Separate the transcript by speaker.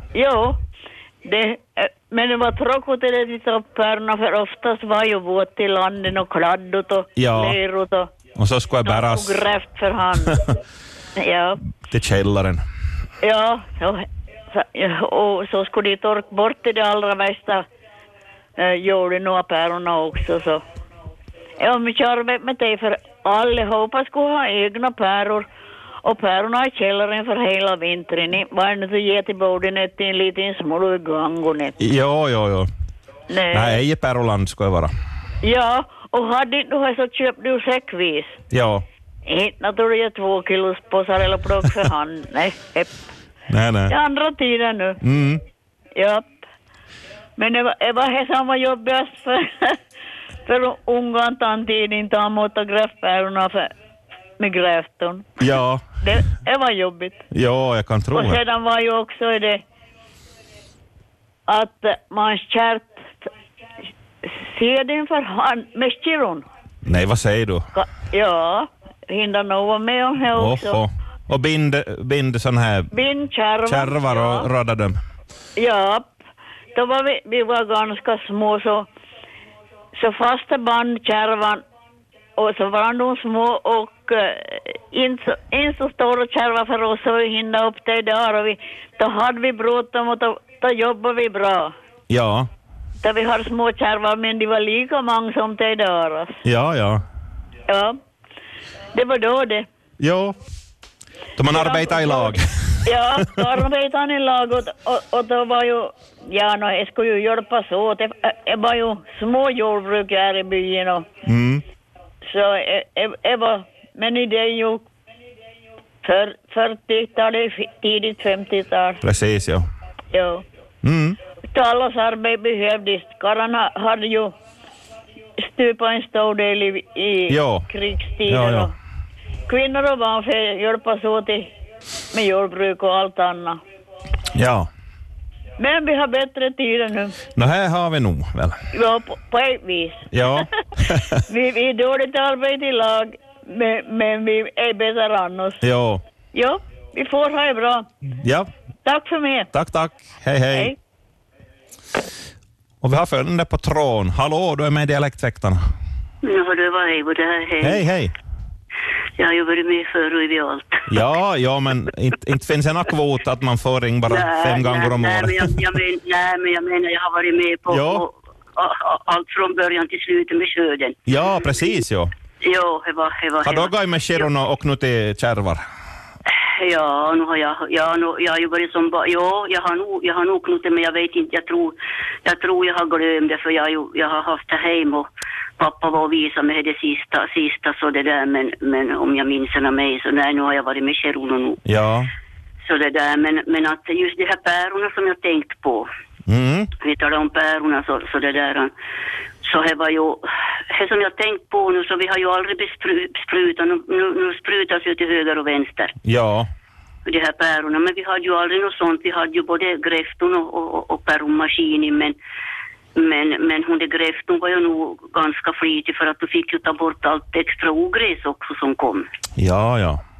Speaker 1: Jo, det, eh, men det var tråkigt att de tog upp pärna för oftast var ju våt i landen och kladdut och
Speaker 2: Ja.
Speaker 1: lerut och
Speaker 2: Och så ska jag
Speaker 1: de
Speaker 2: bäras
Speaker 1: tog räft för hand. ja,
Speaker 2: till källaren.
Speaker 1: ja, och, så- och så skulle de torka bort det allra värsta eh, jorden och pärorna också så. Ja, men charmigt med dig för allihopa skulle ha egna päror och pärorna i källaren för hela vintern. Ni var inte getiborden ett i en liten smulor gangonet.
Speaker 2: Jo, jo, jo. Nej, ej i Peroland ska jag vara.
Speaker 1: Ja, och hade inte du här så köpte du säckvis.
Speaker 2: Ja.
Speaker 1: Inte tog jag två kilos påsar eller plock för hand. Nej, hepp.
Speaker 2: Nej,
Speaker 1: Det
Speaker 2: nej.
Speaker 1: är andra tiden nu.
Speaker 2: Mm.
Speaker 1: Ja. Men det var, det var här samma jobbigast för, för ungan tandtid inte han måtte grävpärorna för- med grävton.
Speaker 2: Ja,
Speaker 1: Det, det var jobbigt.
Speaker 2: ja, jag kan tro
Speaker 1: Och
Speaker 2: det.
Speaker 1: sedan var ju också det att man kärt seden för hand med skiron.
Speaker 2: Nej, vad säger du?
Speaker 1: Ka- Ja, hinner nog vara med om det
Speaker 2: Oh,
Speaker 1: också.
Speaker 2: oh. Och bind, bind sån här
Speaker 1: Bindkärvar.
Speaker 2: kärvar och röda dem.
Speaker 1: Ja, då var vi, vi var ganska små så, så fasta band kärvan och så var de små och eh, inte så- inte så stora kärvar för oss att hinna upp det där och vi, då hade vi bråttom och då, då jobbade vi bra.
Speaker 2: Ja,
Speaker 1: Då vi har små kärvar men de var lika många som det där. alltså.
Speaker 2: ja, ja.
Speaker 1: Ja, det var då det.
Speaker 2: Jo. Då man arbetar i lag.
Speaker 1: Ja, då arbetade han i lag och, och, och då var ju, ja no, jag skulle ju e, hjälpas åt. Det, det var ju små jordbruk här i byn och
Speaker 2: Mm.
Speaker 1: så det- det- det var, men i det är ju för, 40-talet, fi- tidigt 50-tal.
Speaker 2: Precis, ja.
Speaker 1: Ja.
Speaker 2: Mm.
Speaker 1: Allas arbete behövdes. Karan ha- hade ju stupat en stor del i, i no.
Speaker 2: Ja.
Speaker 1: krigstiden.
Speaker 2: Ja, ja.
Speaker 1: Och kvinnor och barn fick hjälpas åt i, med jordbruk och allt annat.
Speaker 2: Ja.
Speaker 1: Men vi har bättre tider nu.
Speaker 2: Nå, här har vi nog väl.
Speaker 1: Ja, på, på ett vis.
Speaker 2: Ja.
Speaker 1: Vi, vi är dåligt arbete i lag, men, men vi är bättre än oss.
Speaker 2: jo.
Speaker 1: Ja, vi får ha det bra.
Speaker 2: Ja.
Speaker 1: Tack för mig.
Speaker 2: Tack, tack. Hej, hej.
Speaker 1: Hej.
Speaker 2: Och vi har följande på tråden. Hallå, du är med i Dialektväktarna.
Speaker 3: Nu har du varit Heibo, det här är hej.
Speaker 2: Hej, hej.
Speaker 3: Jag har ju varit med förr och i allt.
Speaker 2: Ja, ja, men inte, inte finns en kvot att man får ring bara fem gånger om
Speaker 3: nej,
Speaker 2: året.
Speaker 3: Men jag, jag men, nej, men jag menar, jag har varit med på,
Speaker 2: Ja.
Speaker 3: på, a- a- allt från början till slutet med skörden.
Speaker 2: Ja, precis. Ja.
Speaker 3: Ja, det var... Det var,
Speaker 2: Har
Speaker 3: det
Speaker 2: du
Speaker 3: var-
Speaker 2: gått med Kiruna och knutit kärvar?
Speaker 3: Ja, nu har jag... Ja, nu, jag har ju varit som... ba- Ja, jag har nog, jag har nog knutit, men jag vet inte. Jag tror jag, tror jag har glömt det, för jag, har ju- jag har haft det hem och pappa var och visade mig det sista, sista så det där, men, men om jag minns henne mig så nej, nu har jag varit med Cheruno nog.
Speaker 2: Ja.
Speaker 3: Så det där, men, men att just de här päronen som jag tänkt på,
Speaker 2: Mm.
Speaker 3: vi talar om päronen så, så det där, så här var ju, här som jag tänkt på nu så vi har ju aldrig bespru- sprutat, nu, nu, nu sprutas ju till höger och vänster,
Speaker 2: Ja.
Speaker 3: de här päronen, men vi hade ju aldrig något sånt, vi hade ju både gräfton och, och, och- och päronmaskinen, men men, men hon där gräfton var ju nog ganska flitig för att du fick ju ta bort allt extra ogräs också som kom.
Speaker 2: Ja, ja.